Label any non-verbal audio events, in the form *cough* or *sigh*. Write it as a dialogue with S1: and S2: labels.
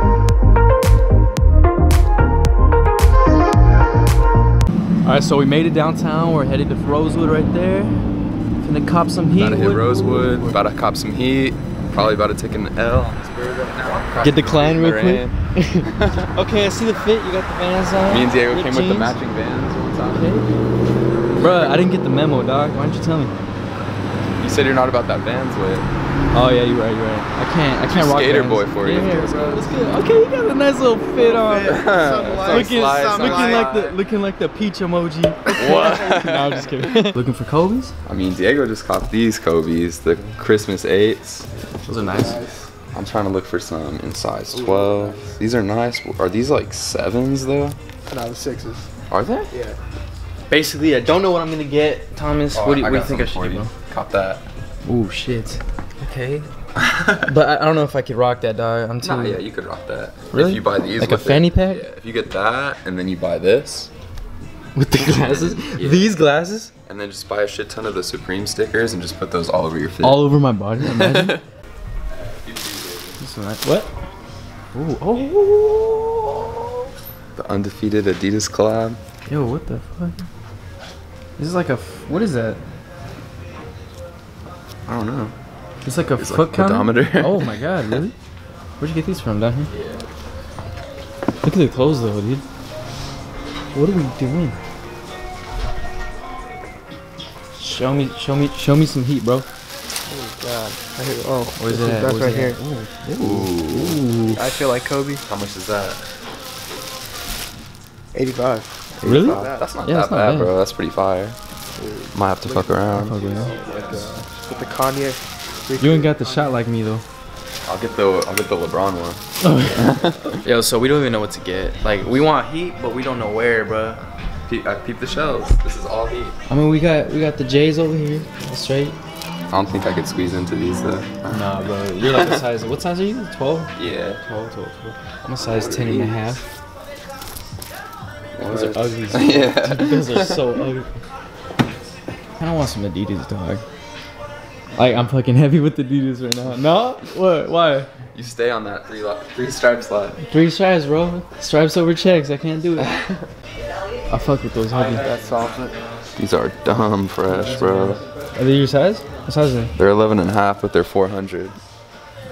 S1: All right, so we made it downtown. We're headed to Rosewood right there. Gonna cop some heat.
S2: About to hit Rosewood, about to cop some heat, probably about to take an L on this bird right now.
S1: Get the clan real
S2: Ran.
S1: quick. *laughs* okay, I see the fit. You got the Vans on.
S2: Me and Diego
S1: Ripped
S2: came with the matching vans one time.
S1: Okay. Bruh, I didn't get the memo, dog. Why didn't you tell me?
S2: You said you're not about that vans way.
S1: Oh yeah, you're right. You're right. I can't. I can't rock
S2: skater
S1: Vans.
S2: boy for you.
S1: Yeah, bro. Let's get. Okay, you got a nice little fit on. *laughs*
S2: Some
S1: looking,
S2: slides,
S1: looking
S2: some
S1: like the looking like the peach emoji.
S2: What? *laughs* *laughs*
S1: no, I'm just kidding. looking for Kobe's?
S2: I mean, Diego just caught these Kobe's, the Christmas 8s.
S1: Those are nice.
S2: I'm trying to look for some in size 12. These are nice. Are these like 7s though?
S3: No, the sixes.
S2: Are they?
S3: Yeah.
S1: Basically, I don't know what I'm gonna get, Thomas. Oh, what do you, what do you think I should do, bro?
S2: Cop that.
S1: Oh shit. Okay. *laughs* but I, I don't know if I could rock that, dog. I'm too.
S2: Nah, yeah, you could rock that.
S1: Really?
S2: If you buy these
S1: Like a
S2: with it-
S1: fanny pack?
S2: Yeah, if you get that and then you buy this
S1: With the glasses?
S2: Yeah.
S1: These glasses?
S2: and then just buy a shit ton of the Supreme stickers and just put those all over your fit.
S1: All over my body. Imagine. *laughs* This one, right? what? Ooh, oh.
S2: The undefeated Adidas collab.
S1: Yo, what the fuck? This is like a. f- What is that?
S2: I don't know.
S1: It's like a
S2: It's
S1: foot
S2: a
S1: counter?
S2: pedometer. *laughs*
S1: oh my god, really? Where'd you get these from? Down here? Look at the clothes though, dude. What are we doing? Show me, show me, show me some heat, bro.
S3: Oh God. I hear, oh,
S1: Where's
S3: this
S1: it
S3: is-
S1: at?
S3: That's right
S1: it
S3: here.
S1: at?
S2: Ooh.
S1: Ooh.
S3: I feel like Kobe.
S2: How much is that?
S3: 85.
S1: Really?
S2: That's not
S1: Yeah,
S2: that
S1: that's not
S2: bad,
S1: bad.
S2: bro. That's pretty fire. Might have to fuck around.
S1: Okay.
S3: Like, uh, with the Kanye.
S1: You ain't got the shot like me though.
S2: I'll get the I'll get the LeBron one. *laughs*
S1: Yo, so we don't even know what to get. Like, we want heat, but we don't know where, bro.
S2: Peep, I peep the shells. This is all heat.
S1: I mean, we got we got the J's over here, straight.
S2: I don't think I could squeeze into these though.
S1: Nah, bro, you're like a size. What size are you? 12?
S2: Yeah.
S1: 12, 12, 12. I'm a size 10 and a half. Those are ugly. *laughs*
S2: yeah.
S1: Those are so ugly. I don't want some Adidas, dog. Like, I'm fucking heavy with the Adidas right now. No? What? Why?
S2: You stay on that three lo- three stripe slide.
S1: Three stripes, bro. Stripes over checks. I can't do it. *laughs* I fuck with those heavy.
S3: That's it.
S2: These are dumb fresh, bro.
S1: Are they your size? What size are they?
S2: They're 11 and a half, but they're 400.